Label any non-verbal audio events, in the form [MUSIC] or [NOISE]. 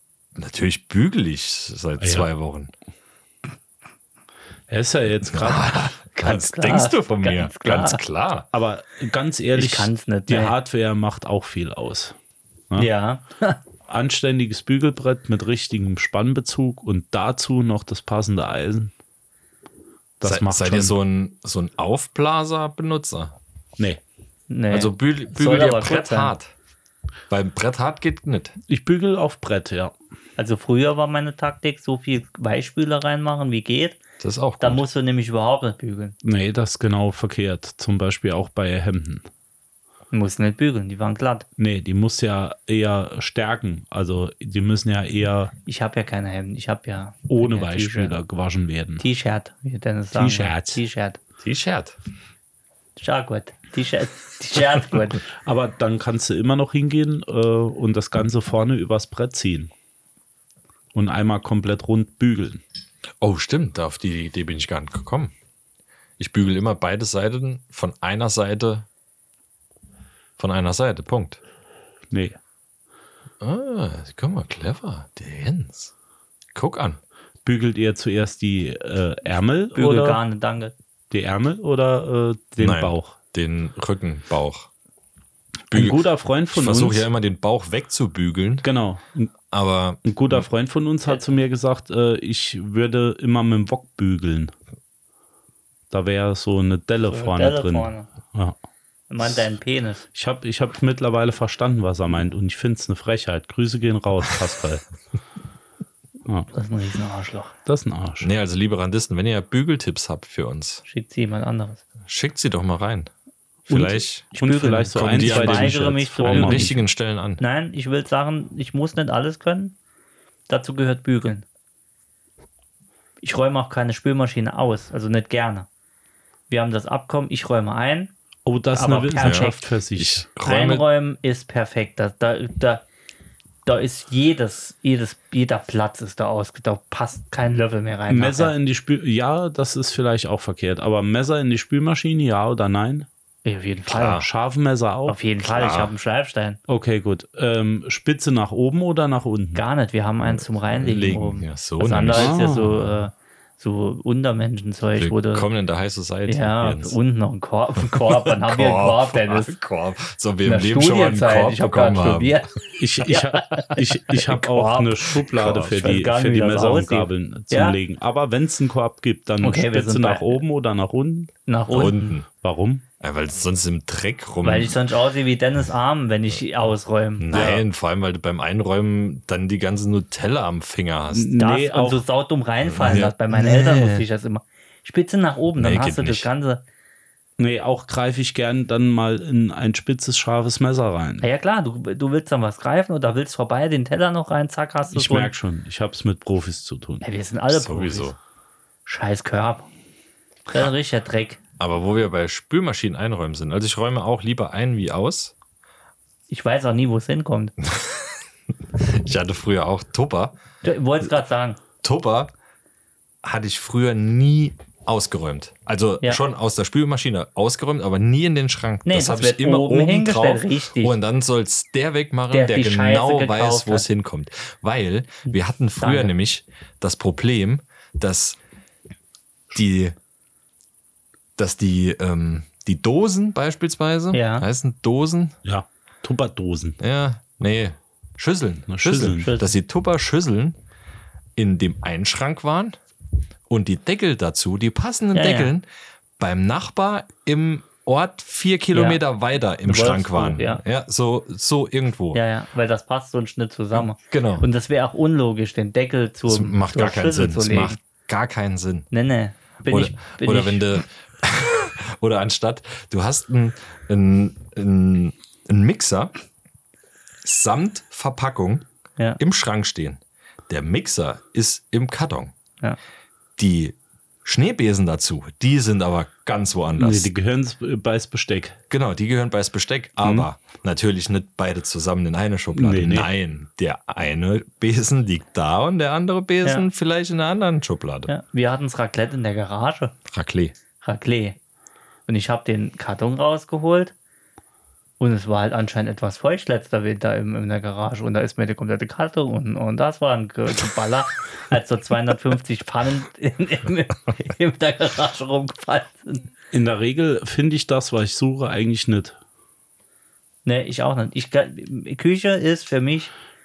Natürlich Ah bügelig seit Ja. zwei Wochen. [LAUGHS] Er ist ja jetzt gerade Was Ganz Ah, klar. denkst du von mir? Ganz klar. Ganz klar. Aber ganz ehrlich, Ich kann's nicht, die nee. Hardware macht auch viel aus. Ja. Anständiges Bügelbrett mit richtigem Spannbezug und dazu noch das passende Eisen. Das Sei, macht seid schon, ihr so ein, so ein Aufblaser-Benutzer? Nee, Nee. Also bügel, Äh, Soll bügel ihr aber gut Brett sein. hart. Beim Brett hart geht nicht. ich bügel auf Brett, ja. Also früher war meine Taktik, so viel Weichspüler reinmachen, wie geht. Das ist auch gut. Da musst du nämlich überhaupt nicht bügeln. Nee, das ist genau verkehrt. Zum Beispiel auch bei Hemden. Du musst nicht bügeln, die waren glatt. Nee, die muss ja eher stärken. Also die müssen ja eher Ich habe ja keine Hemden, ich habe ja ohne ja, Weichspüler gewaschen werden. T-Shirt, wie Dennis sagen T-Shirt. würde. T-Shirt. T-Shirt. Schau gut. T-Shirt. [LAUGHS] T-Shirt gut. Aber dann kannst du immer noch hingehen äh, und das Ganze vorne übers Brett ziehen. Und einmal komplett rund bügeln. Oh, stimmt. Auf die Idee bin ich gar nicht gekommen. Ich bügel immer beide Seiten von einer Seite. Von einer Seite. Punkt. Nee. Ah, guck mal, clever. Der Jens. Guck an. Bügelt ihr zuerst die äh, Ärmel Bügel oder gar nicht, danke. die Ärmel oder äh, den Nein, Bauch? Den Rücken, Bauch. Ein Bügel- guter Freund Ich von uns. versuche ja immer den Bauch wegzubügeln, Genau. Ein, aber ein guter Freund von uns hat zu mir gesagt, äh, ich würde immer mit dem Wok bügeln. Da wäre so eine Delle vorne Delle drin. vorne. Ja. Er meint deinen Penis. Ich habe ich hab mittlerweile verstanden, was er meint. Und ich finde es eine Frechheit. Grüße gehen raus, Pascal. [LAUGHS] Das ist ein riesen Arschloch. Das ist ein Arsch. nee, also liebe Randisten, wenn ihr Bügeltipps habt für uns, Schickt sie jemand anderes. schickt sie doch mal rein. Vielleicht Ich Und bügel vielleicht nicht. so Kommen ein, die zwei an den T-Shirts Weigere mich zu vorne an den Mann. richtigen Stellen an. Nein, ich will sagen, ich muss nicht alles können. Dazu gehört bügeln. Ich räume auch keine Spülmaschine aus, also nicht gerne. Wir haben das Abkommen, ich räume ein. Oh, das ist Aber eine Wissenschaft perfekt. für sich. Ich räume, Einräumen ist perfekt. Da, da, da, da ist jedes, jedes, jeder Platz ist da ausge, da passt kein Löffel mehr rein. Messer in die Spül... Ja, das ist vielleicht auch verkehrt. Aber Messer in die Spülmaschine, ja oder nein? Ja, auf jeden Fall. Scharfen Scharfmesser auch? Auf jeden Fall, ich habe einen Schleifstein. Okay, gut. Ähm, Spitze nach oben oder nach unten? Gar nicht, wir haben einen zum Reinlegen Legen, oben. ja, so Ah. das andere nämlich. ist ja so, äh, so Untermenschenzeug, wo du willkommen in der High Society. Ja, Jens. unten noch ein Korb. Ein Korb. Dann haben wir einen Korb, Dennis. Korb. So wie In im der Leben schon mal einen Studienzeit. Korb ich habe bekommen gerade haben. studiert. Ich, ich, ich, ich habe auch Korb. eine Schublade Korb, für ich weiß die, gar nicht, für wie die das Messer und aussieht. Gabeln zum Ja. Legen. Aber wenn es einen Korb gibt, dann Okay, wir Spitze sind nach bei- oben oder nach unten? Nach unten. Unten. Warum? Ja, weil es sonst im Dreck rum. Weil ich sonst aussehe wie Dennis Arm, wenn ich ausräume. Nein, vor allem, weil du beim Einräumen dann die ganze Nutella am Finger hast. Das Nee, und auch- so saudumm reinfallen Ja. lässt. Bei meinen Eltern musste ich das immer. Spitze nach oben, dann Nee, geht hast du das nicht. Ganze. Nee, auch greife ich gern dann mal in ein spitzes, scharfes Messer rein. Na ja klar, du, du willst dann was greifen oder willst vorbei den Teller noch rein, zack, hast du Ich so ein- merke schon, ich habe es mit Profis zu tun. Ey, wir sind alle Sowieso. Profis. Scheiß Körper. Das ist ein richtiger Dreck. Aber wo wir bei Spülmaschinen einräumen sind. Also ich räume auch lieber ein wie aus. Ich weiß auch nie, wo es [LAUGHS] hinkommt. Ich hatte früher auch Tupper. Du wolltest gerade sagen. Tupper hatte ich früher nie ausgeräumt. Also Ja. schon aus der Spülmaschine ausgeräumt, aber nie in den Schrank. Nee, das das habe ich wird immer oben oben, hingestellt, drauf. richtig. Und dann soll es der wegmachen, Der der, die Scheiße genau gekauft weiß, wo es hat. hinkommt. Weil wir hatten früher Danke. nämlich das Problem, dass die, dass die, ähm, die Dosen beispielsweise, Ja. heißen Dosen, Ja, Tupperdosen. ja, nee. Schüsseln. Na, Schüsseln. Schüsseln. Dass die Tupper-Schüsseln in dem einen Schrank waren und die Deckel dazu, die passenden Ja, ja. Deckeln, beim Nachbar im Ort vier Kilometer weiter im Schrank Wolfsburg, waren. ja. so, so irgendwo. Ja, ja, weil das passt so ein Schnitt zusammen. Genau. Und das wäre auch unlogisch, den Deckel zu Das macht gar keinen Sinn. Zu Das legen. macht gar keinen Sinn. nee, nee. Bin oder ich, bin oder ich, wenn du, [LAUGHS] oder anstatt, du hast einen ein, ein Mixer samt Verpackung ja, im Schrank stehen. Der Mixer ist im Karton. ja. Die Schneebesen dazu, die sind aber ganz Nee, woanders. die gehören bei's Besteck. genau, die gehören bei's Besteck, aber natürlich nicht beide zusammen in eine Schublade. Nee, nee. Nein, der eine Besen liegt da und der andere Besen Ja. vielleicht in einer anderen Schublade. ja. Wir hatten's Raclette in der Garage. Raclette. Raclette. Und ich habe den Karton rausgeholt Und es war halt anscheinend etwas feucht letzter Winter im, in der Garage. Und da ist mir die komplette Karte und, und das war ein Ge- Geballer, [LAUGHS] als so 250 Pfannen in, in, in der Garage rumgefallen sind. In der Regel finde ich das, was ich suche, eigentlich nicht. Nee, ich auch nicht. Ich, kann- Küche ist für mich,